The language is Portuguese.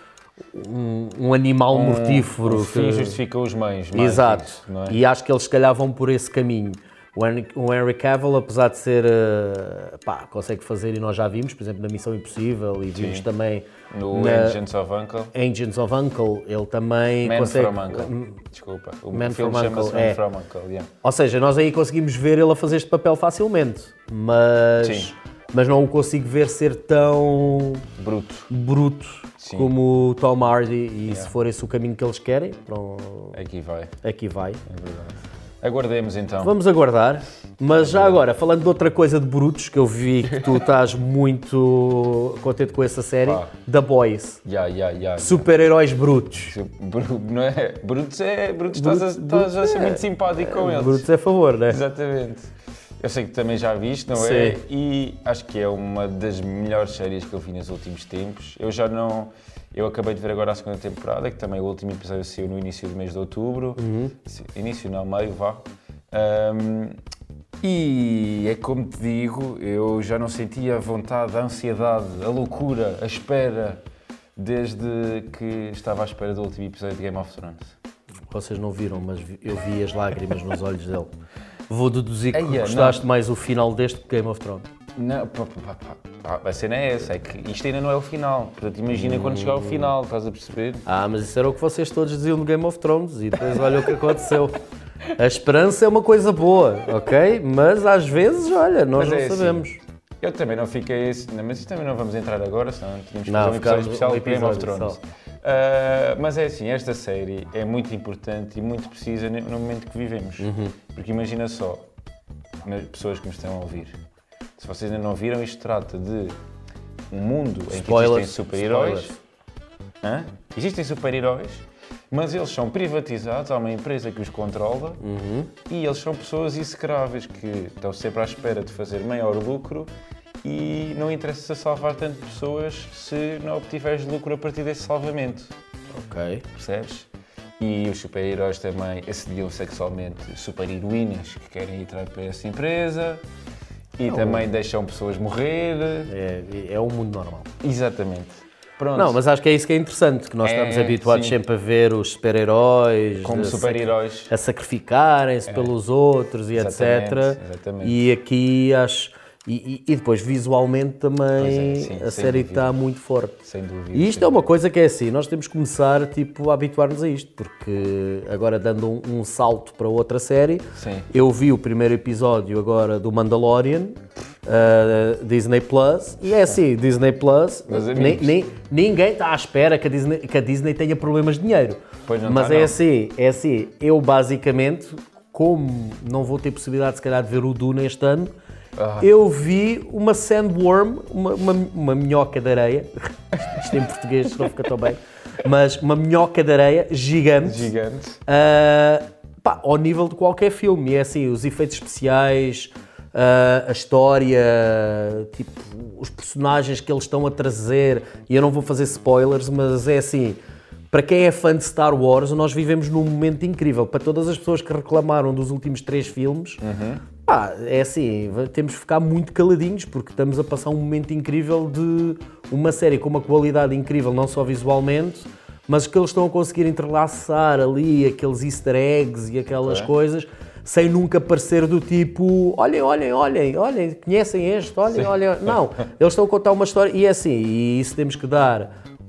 um, um animal mortífero. O fim que- justificou os meios, mais Exato. isso, não é? E acho que eles se calhar vão por esse caminho. O Henry, o Henry Cavill, apesar de ser, eh, pá, consegue fazer e nós já vimos, por exemplo, na Missão Impossível e vimos também No na Agents of Uncle, Agents of Uncle, ele também Man consegue... Hum. from Uncle, desculpa, o Man filme from chama-se Uncle, Man é. from Uncle, yeah. Ou seja, nós aí conseguimos ver ele a fazer este papel facilmente, mas, Sim. mas não o consigo ver ser tão bruto, bruto Sim. como o Tom Hardy. E se for esse o caminho que eles querem, pronto, aqui vai, aqui vai. é verdade. Aguardemos então. Vamos aguardar, mas já agora, falando de outra coisa de brutos, que eu vi que tu estás muito contente com essa série, Pá. The Boys. Ya, ya, ya. Super-heróis brutos. Bru- não é? Brutos é. Brutos, estás a, estás é. a ser muito simpático com eles. Brutos é favor, né? Exatamente. Eu sei que também já viste, não é? Sim. E acho que é uma das melhores séries que eu vi nos últimos tempos. Eu já não. Eu acabei de ver agora a segunda temporada, que também é o último episódio saiu no início do mês de outubro. Uhum. Se- Início, não, meio, vá. Ahm, e é como te digo, eu já não sentia a vontade, a ansiedade, a loucura, a espera, desde que estava à espera do último episódio de Game of Thrones. Vocês não viram, mas vi- eu vi as lágrimas nos olhos dele. Vou deduzir que Eia, gostaste mais o final deste que Game of Thrones. Não, pá, pá, pá, pá. Ah, a cena é essa, é que isto ainda não é o final. Portanto, imagina quando chegar ao Hum. final, estás a perceber? Ah, mas isso era o que vocês todos diziam no Game of Thrones e depois olha o que aconteceu. A esperança é uma coisa boa, ok? Mas às vezes, olha, nós Mas não é assim. sabemos. Eu também não fiquei esse. não, mas isso também não vamos entrar agora, senão tínhamos que Não, fazer um ficava episódio especial um de Game of episódio Thrones. Ah, mas é assim, esta série é muito importante e muito precisa ne- no momento que vivemos. Uhum. Porque imagina só, me- pessoas que me estão a ouvir. Se vocês ainda não viram, isto trata de um mundo em que existem Spoilers, super-heróis. spoilers. Hã? Existem super-heróis, mas eles são privatizados, há uma empresa que os controla Uhum. e eles são pessoas execráveis que estão sempre à espera de fazer maior lucro e não interessa se salvar tanto pessoas se não obtiveres lucro a partir desse salvamento, Ok. percebes? E os super-heróis também assediam sexualmente super-heroínas que querem ir para essa empresa e Oh. também deixam pessoas morrer. É, é um mundo normal. Exatamente. Pronto. Não, mas acho que é isso que é interessante, que nós É, estamos habituados sim. sempre a ver os super-heróis Como a sacri- super-heróis. É. a sacrificarem-se pelos outros e Exatamente, etc. exatamente. E aqui acho. E, e- e depois visualmente também Pois é, sim, a sem série dúvida. está muito forte. Sem dúvida. E isto é uma coisa que é assim, nós temos que começar tipo, a habituar-nos a isto, porque agora dando um, um salto para outra série, Sim. eu vi o primeiro episódio agora do Mandalorian, ah, Disney Plus, e é assim, Disney Plus, Meus ni- amigos. ni- ninguém está à espera que a, Disney, que a Disney tenha problemas de dinheiro. Pois não Mas tá, é não. assim, é assim, eu basicamente como não vou ter possibilidade, se calhar, de ver o Duna este ano, eu vi uma sandworm, uma, uma, uma minhoca de areia. Isto em português não fica tão bem. Mas uma minhoca de areia gigante. Gigante. Ah, pá, ao nível de qualquer filme. E é assim, os efeitos especiais, ah, a história, tipo, os personagens que eles estão a trazer. E eu não vou fazer spoilers, mas é assim. Para quem é fã de Star Wars, nós vivemos num momento incrível. Para todas as pessoas que reclamaram dos últimos três filmes, pá, é assim, v- temos de ficar muito caladinhos porque estamos a passar um momento incrível de uma série com uma qualidade incrível, não só visualmente, mas que eles estão a conseguir entrelaçar ali aqueles easter eggs e aquelas coisas sem nunca parecer do tipo olhem, olhem, olhem, olhem, conhecem este, olhem, olhem. olhem." Não, eles estão a contar uma história e é assim, e isso temos que dar